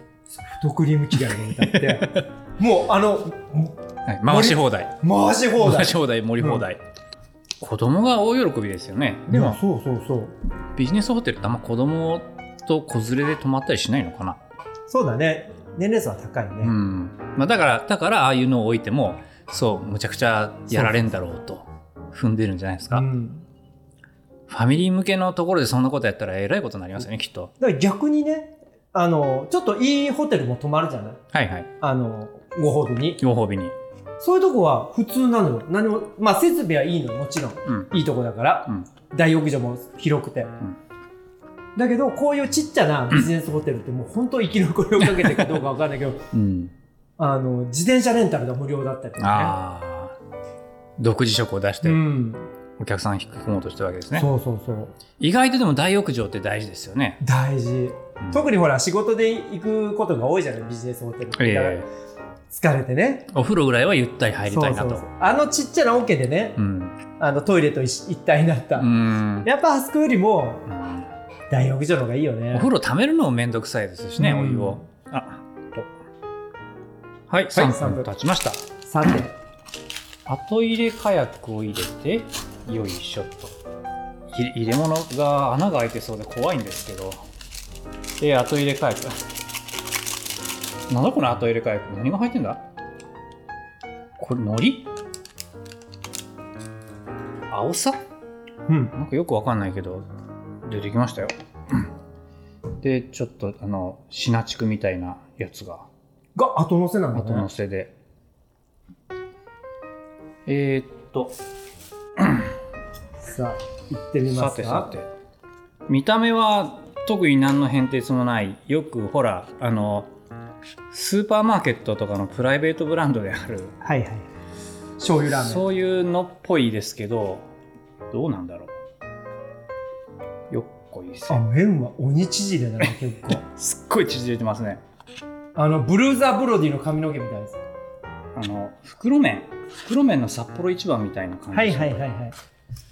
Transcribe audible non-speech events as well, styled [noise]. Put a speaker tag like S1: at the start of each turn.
S1: ソフトクリーム機が置いてあって
S2: [laughs]
S1: もうあの
S2: はい回し放題。
S1: 回し放題
S2: 回し放題、盛り放題。子供が大喜びですよね。
S1: で
S2: でも、
S1: もそうそうそう
S2: ビジネスホテルってあんま子供と子連れで泊まったりしないのかな、
S1: そうだね年齢層は高いね、
S2: うんまあ、だからだからああいうのを置いてもそうむちゃくちゃやられんだろうと踏んでるんじゃないですか、
S1: うん
S2: ファミリー向けのところでそんなことやったらえらいことになりますよねきっと
S1: だから逆にねあのちょっといいホテルも泊まるじゃない
S2: はいはい
S1: あのご褒美に
S2: ご褒美に
S1: そういうとこは普通なのよ何もまあ設備はいいのよもちろん
S2: うん
S1: いいとこだから、
S2: うん
S1: 大浴場も広くて、
S2: ん
S1: だけどこういうちっちゃなビジネスホテルってもう本当生き残りをかけてるかどうかわかんないけど
S2: うん
S1: あの自転車レンタルが無料だったりとか
S2: ああ独自色を出して
S1: ねうん、
S2: お客さん引き込もうとしてるわけですね、
S1: そうそうそう
S2: 意外とでも大浴場って大事ですよね、
S1: 大事
S2: うん
S1: 特にほら仕事で行くことが多いじゃないビジネスホテルって、だから
S2: え
S1: 疲れてね
S2: えお風呂ぐらいはゆったり入りたいなと
S1: そうそうそうあのちっちゃなオケでね、
S2: うん
S1: あのトイレと一一体になった、
S2: うん
S1: やっぱあそこよりも
S2: うん
S1: 大浴場の方がいいよね
S2: お風呂溜めるのもめんどくさいですしね、
S1: うん
S2: お湯を。あ、と。はい、3分経ちました。
S1: さて
S2: 後入れ火薬を入れて、よいしょっと。い入れ物が穴が開いてそうで怖いんですけど。えー後入れ火薬。なんだこの後入れ火薬。何が入ってんだこれ、海苔青さ
S1: うん
S2: なんかよくわかんないけど出てきましたよ。でちょっとあのシナチクみたいなやつが
S1: が後乗せなんだ
S2: 後
S1: ね
S2: 乗せで。えーっと
S1: さあ行ってみま
S2: さ
S1: す
S2: て
S1: か
S2: さて見た目は特に何の変哲もないよくほらあのスーパーマーケットとかのプライベートブランドである
S1: はいはい醤油ラーメン
S2: そういうのっぽいですけどどうなんだろうよっこいせ
S1: あ麺は鬼縮 [laughs] れだな結構
S2: すっごい縮れてますね。
S1: あのブルーザーブロディの髪の毛みたいです
S2: あの袋麺袋麺の札幌一番みたいな感じ
S1: はいはいはいはい
S2: よ